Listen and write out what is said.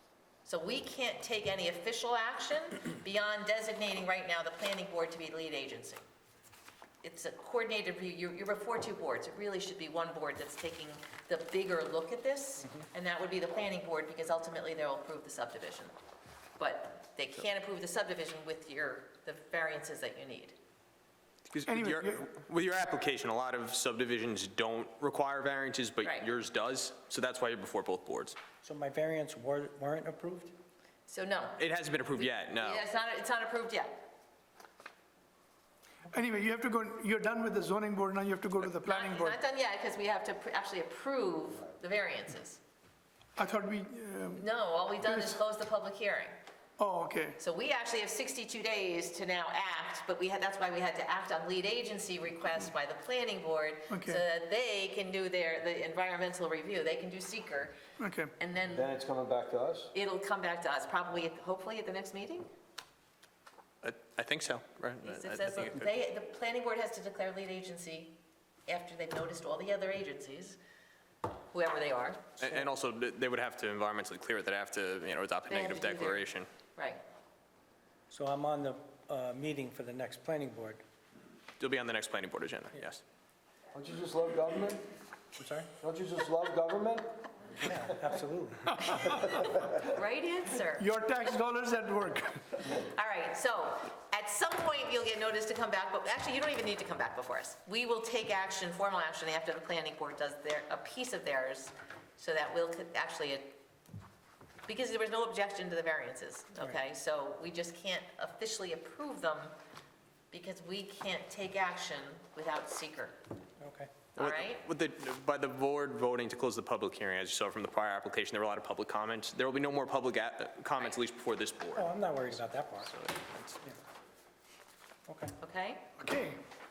So we can't take any official action beyond designating right now the planning board to be the lead agency. It's a coordinated review, you're, you're before two boards, it really should be one board that's taking the bigger look at this, Mm-hmm. and that would be the planning board, because ultimately they'll approve the subdivision. But they can't approve the subdivision with your, the variances that you need. Because with Anyway, your, you- with your application, a lot of subdivisions don't require variances, but Right. yours does, so that's why you're before both boards. So my variants were- weren't approved? So no. It hasn't been approved yet, no. Yeah, It's not, it's not approved yet. Anyway, you have to go, you're done with the zoning board, now you have to go to the planning Not- board. Not done yet, because we have to pr- actually approve the variances. I thought we, um, No, all we've done is close the public hearing. oh, okay. So we actually have 62 days to now act, but we had, that's why we had to act on lead agency requests by the planning board, so Okay. that they can do their, the environmental review, they can do seeker, Okay, and then Then it's coming back to us? it'll come back to us, probably, hopefully at the next meeting? I I think so, right? It I- I says think it- They, the planning board has to declare lead agency after they've noticed all the other agencies, whoever they are, And and also, th- they would have to environmentally clear it, they'd have to, you know, adopt a They have negative to do their- declaration. right? So I'm on the uh, meeting for the next planning board. It'll be on the next planning board agenda, yes. Don't you just love government? I'm sorry? Don't you just love government? Absolutely. Right answer. your tax dollars at work. All right, so at some point, you'll get notice to come back, but actually, you don't even need to come back before us. We will take action, formal action, after the planning board does their, a piece of theirs, so that we'll co- actually, uh, because there was no objection to the variances, okay? So we just can't officially approve them, because we can't take action without seeker, Okay. all With- right? With the, by the board voting to close the public hearing, as you saw from the prior application, there were a lot of public comments. There will be no more public a- comments, at least before this board. Oh, I'm not worried about that part. Yeah. Okay. Okay? Okay,